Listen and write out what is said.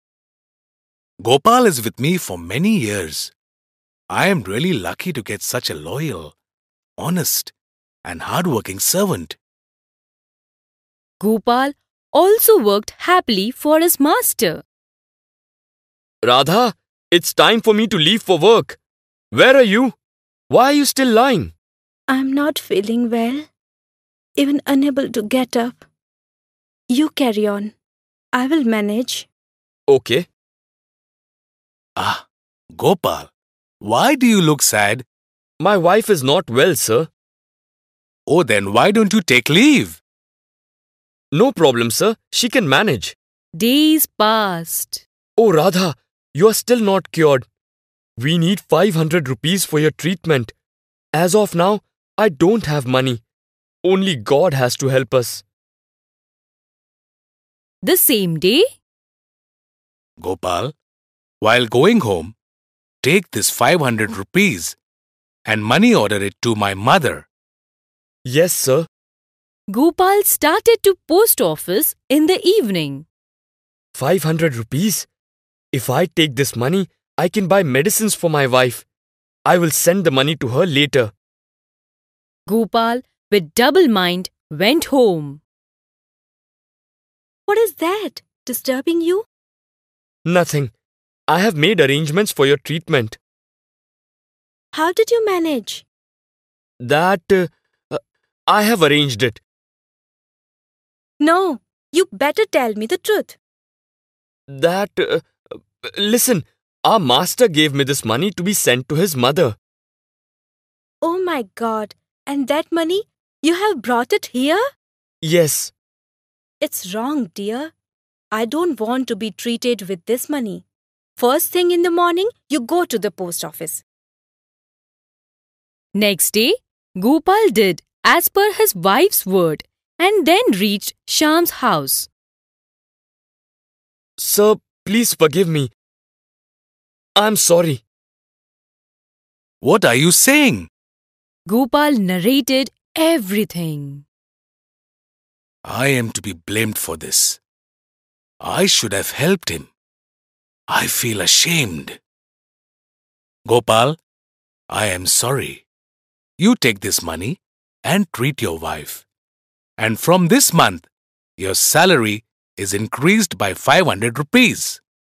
Gopal is with me for many years. I am really lucky to get such a loyal, honest, and hardworking servant. Gopal also worked happily for his master. Radha, it's time for me to leave for work. Where are you? Why are you still lying? I'm not feeling well, even unable to get up. You carry on. I will manage. Okay. Ah, Gopal, why do you look sad? My wife is not well, sir. Oh, then why don't you take leave? No problem, sir. She can manage. Days passed. Oh, Radha, you are still not cured. We need 500 rupees for your treatment. As of now, I don't have money. Only God has to help us. The same day, Gopal, while going home, take this 500 rupees and money order it to my mother. Yes, sir. Gopal started to post office in the evening. 500 rupees? If I take this money, I can buy medicines for my wife. I will send the money to her later. Gopal, with double mind, went home. What is that? Disturbing you? Nothing. I have made arrangements for your treatment. How did you manage? That. uh, uh, I have arranged it. No, you better tell me the truth. That. uh, uh, listen, our master gave me this money to be sent to his mother. Oh my god, and that money? You have brought it here? Yes, It's wrong, dear. I don't want to be treated with this money. First thing in the morning, you go to the post office. Next day, Gopal did as per his wife's word and then reached Shyam's house. sir, please forgive me. I'm sorry. What are you saying? Gopal narrated everything. I am to be blamed for this. I should have helped him. I feel ashamed. Gopal, I am sorry. You take this money and treat your wife. And from this month, your salary is increased by 500 rupees.